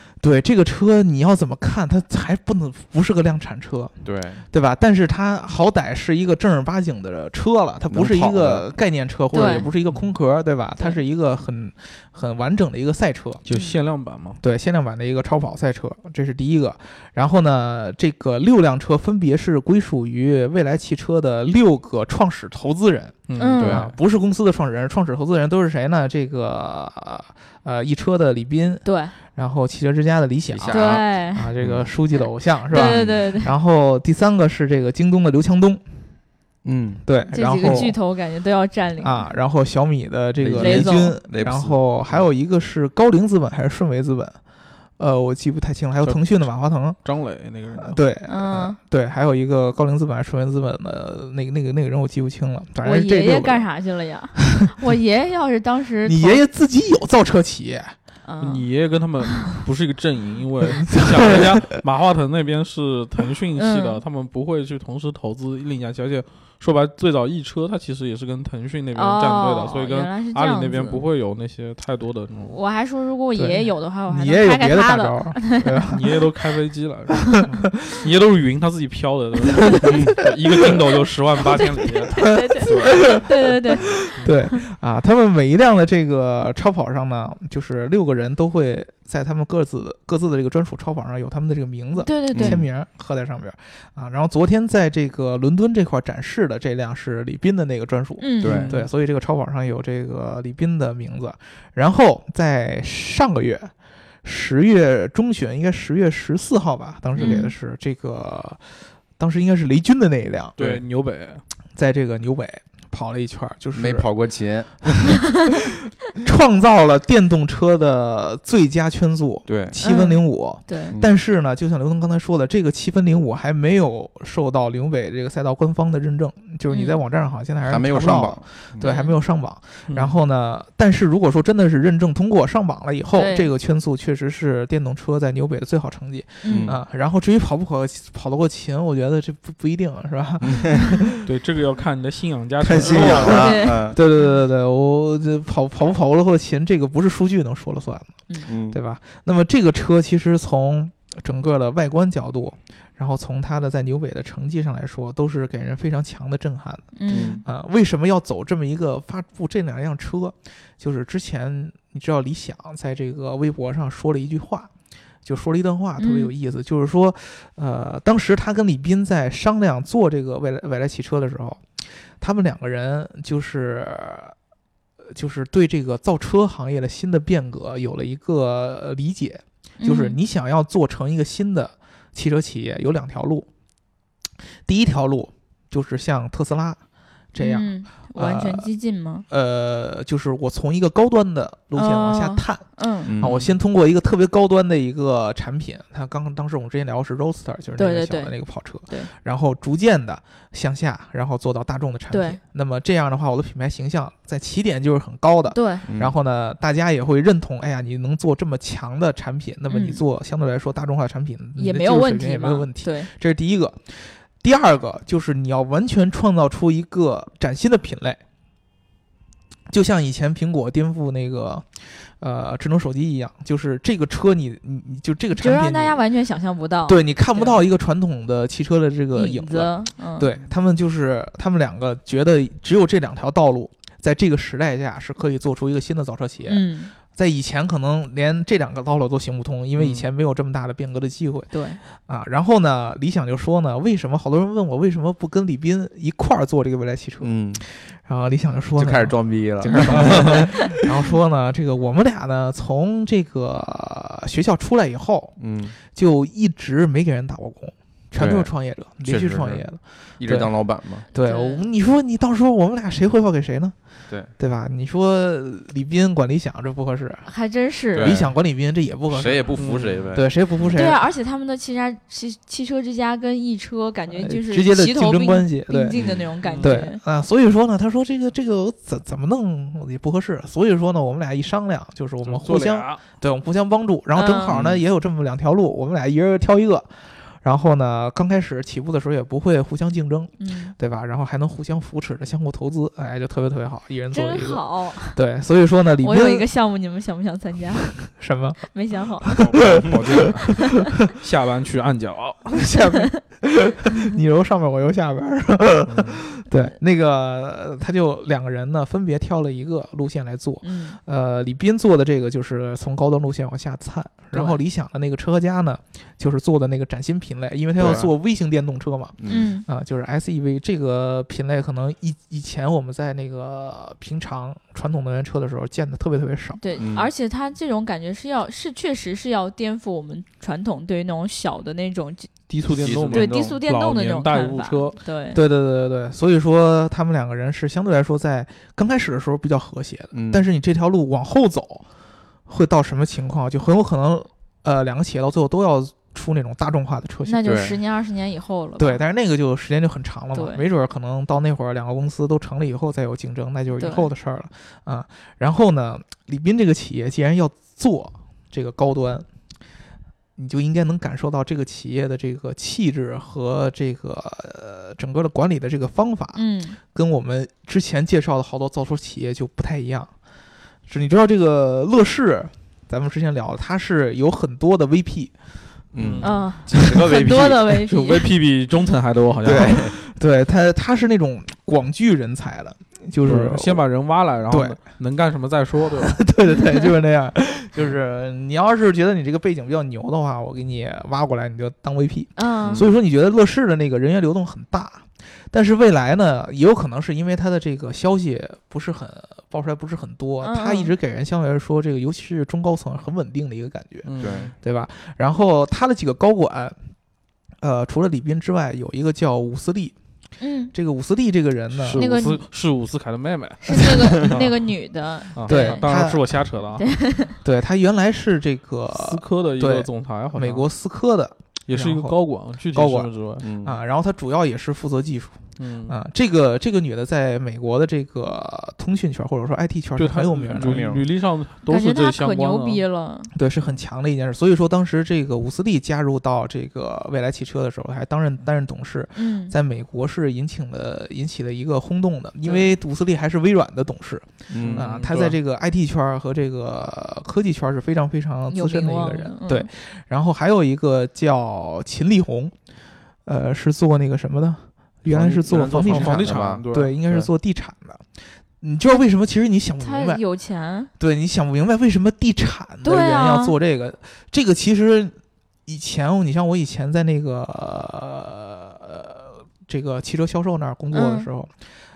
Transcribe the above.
对这个车，你要怎么看？它还不能不是个量产车，对，对吧？但是它好歹是一个正儿八经的车了，它不是一能跑个的概念车，或者对也不是一个空壳，对吧？对它是一个很很完整的一个赛车。就限量版嘛。对限量版的一个超跑赛车，这是第一个。然后呢，这个六辆车分别是归属于蔚来汽车的六个创始投资人，嗯对啊啊，，不是公司的创始人，创始投资人都是谁呢？这个呃，一车的李斌，对然后汽车之家的李想李想对啊，这个书记的偶像是吧？对对对 对，然后第三个是这个京东的刘强东，嗯，对，这然后几个巨头感觉都要占领啊，然后小米的这个雷雷总军，雷布斯然后还有一个是高瓴资本还是顺为资本，呃，我记不太清了，还有这腾讯的马化腾，张磊那个人呢，对，呃嗯，对，还有一个高瓴资本还是顺为资本的那个那个那个人我记不清了，反我正是这爷六爷个干人。啥去了 呀？我爷爷要是当时你投爷，爷自己有造车企业，嗯，你爷爷跟他们 不是一个阵营，因 为你想人家马化腾那边是腾讯系的，嗯他们不会去同时投资另一家企业。而且说白，最早易车它其实也是跟腾讯那边站队的，哦所以原跟来是这阿里样那边子不会有那些太多的那种。我还说，如果我爷对爷有的话，我哦还你爷爷能拍开有别的他大的招。儿，对吧你爷爷都开飞 机了，你爷爷都是云，他自己飘的，对吧 一个筋斗就十万八千里。对对对对对对， 对啊，他们每一辆的这个超跑上呢，就是六个人都会在他们各自各自的这个专属超跑上有他们的这个名字。对对对签，名儿刻在上边儿啊，然后昨天在这个伦敦这块儿展示的这辆是李斌的那个专属，嗯，对对，所以这个超跑上有这个李斌的名字。然后在上个月十月中旬，应该十月十四号吧，当时给的嗯是这个，当时应该是雷军的那一辆，对，纽北在这个纽北跑了一圈儿，就是没跑过勤，创造了电动车的最佳圈速对，七分零五。对但是呢，就像刘通刚才说的，这个七分零五还没有受到岭北这个赛道官方的认证，就是你在嗯网站上好像现在还是还没有查不到上榜，的，对，还没有上榜。嗯然后呢，但是如果说真的是认证通过上榜了以后对，这个圈速确实是电动车在纽北的最好成绩嗯嗯啊、然后至于跑不跑跑得过秦，我觉得这不不一定是吧？对这个要看你的信仰加成。看信仰啊对，嗯对对对对对，我这跑跑不跑得过秦，这个不是数据能说了算的，嗯，对吧？那么这个车其实从整个的外观角度，然后从它的在纽北的成绩上来说，都是给人非常强的震撼的。嗯啊、为什么要走这么一个发布这两辆车？就是之前你知道理想在这个微博上说了一句话，就说了一段话，特别有嗯意思，就是说，呃，当时他跟李斌在商量做这个未来未来汽车的时候，他们两个人就是。就是对这个造车行业的新的变革有了一个呃理解，就是嗯你想要做成一个新的汽车企业，有两条路。第一条路就是像特斯拉这样，嗯完全激进吗？呃，就是我从一个高端的路线往下哦探、嗯，嗯啊，我先通过一个特别高端的一个产品，它刚当时我们之前聊的是 Roadster，就是那对个对小的对那个跑车，对然后逐渐的向下，然后做到大众的产对品。那么这样的话，我的品牌形象在起点就是很高的，对，嗯然后呢，大家也会认同，哎呀，你能做这么强的产品，那么你嗯做相对来说大众化的产品你也的没技有术问水平题，也没有问题。对，这是第一个。第二个就是你要完全创造出一个崭新的品类，就像以前苹果颠覆那个呃智能手机一样，就是这个车你你你就这个就产品让你，大家完全想象不到对你看不对到一个传统的汽车的这个影影子，嗯，对他们就是他们两个觉得只有这两条道路，在这个时代下是可以做出一个新的造车企业。嗯，在以前可能连这两个道路都行不通，因为以嗯前没有这么大的变革的机会。对，啊，然后呢，理想就说呢，为什么好多人问我为什么不跟李斌一块儿做这个未来汽车？嗯，然后理想就说就呢，开始装逼了就，开始装逼 然后说呢，这个我们俩呢，从这个学校出来以后，嗯，就一直没给人打过工，全都是对创业者，确连续实创是业的。一直对当老板嘛，对，对我你说你到时候我们俩谁汇报给谁呢？对，对吧？你说李斌管理想这不合适，还真是对。理想管理斌这也不合适，谁也不服谁呗。对，谁也不服谁。对啊，而且他们的汽车汽汽车之家跟易车感觉呃就是直接的齐头竞争并关系，对并。进的那种感觉。对啊，所以说呢，他说这个这个怎怎么弄也不合适，所以说呢，我们俩一商量，就是我们互相，对，我们互相帮助，然后正好呢、嗯也有这么两条路，我们俩一人挑一个，然后呢刚开始起步的时候也不会互相竞争，嗯，对吧？然后还能互相扶持着相互投资，哎，就特别特别好，一人做真一个，好。对，所以说 呢，里我边有一个项目，你们想不想参加？什么没想好。保定， 下班去按脚，下边。你揉上面，我揉下 边儿。嗯对，那个他就两个人呢，分别挑了一个路线来做。嗯呃，李斌做的这个就是从高端路线往下探，对然后理想的那个车和家呢，就是做的那个崭新品类，因为它要对啊做微型电动车嘛，嗯，嗯啊、就是 SEV 这个品类，可能以以前我们在那个平常传统能源车的时候见的特别特别少，对，嗯而且它这种感觉是要是确实是要颠覆我们传统对于那种小的那种低速电动嘛，对电低速电动的那种老看年代法步。对，对对对对对，所以说他们两个人是相对来说在刚开始的时候比较和谐的，嗯但是你这条路往后走，会到什么情况，就很有可能，呃，两个企业到最后都要出那种大众化的车型。那就对十年二十年以后了吧。对，但是那个就时间就很长了嘛对，没准儿可能到那会儿两个公司都成立以后再有竞争，那就是以对后的事儿了啊。然后呢，李斌这个企业既然要做这个高端，你就应该能感受到这个企业的这个气质和这个呃整个的管理的这个方法，嗯，跟我们之前介绍的好多造车企业就不太一样。是你知道这个乐视，咱们之前聊，它是有很多的 VP，嗯嗯嗯，几十个很 VP，多的 VP，就 VP 比中层还多，好像对对他，他是那种广聚人才的，就就是是先把人挖来，然后对能干什么再说，对吧？对对对，就是那样。就是你要是觉得你这个背景比较牛的话，我给你挖过来，你就当 VP。嗯，所以说，你觉得乐视的那个人员流动很大，但是未来呢，也有可能是因为它的这个消息不是很爆出来，不是很多，嗯它嗯一直给人相对来说，这个尤其是中高层很稳定的一个感觉。嗯对对吧？然后他的几个高管，呃，除了李斌之外，有一个叫伍思利。嗯，这个伍思利这个人呢，是那个伍思是伍思凯的妹妹是那个那个女的，啊，对当然她是我瞎扯的啊。对他原来是这个思科的一对个总裁，好像美国思科的也是一个然后高管，具体高什管么职位？嗯啊，然后他主要也是负责技术嗯，啊。这个这个女的在美国的这个通讯圈或者说 IT 圈是对，她很有名的嗯，履履历上都感觉是她这相可关的啊。牛逼了，对，是很强的一件事。所以说当时这个伍思利加入到这个未来汽车的时候，还担任担任董事，嗯，在美国是引起了引起了一个轰动的，因为伍思利还是微软的董事。嗯啊嗯，他对在这个 IT 圈儿和这个科技圈儿是非常非常有资深的名一望个的人，嗯对。然后还有一个叫秦力红，呃，是做那个什么的，原来是做房地房产地的产产，吧对对，应该是对做地产的。你知道为什么？其实你想不他明白，有钱，对，你想不明白为什么地产的对人啊要做这个。这个其实以前，你像我以前嗯在那个、呃、这个汽车销售那儿工作的时候，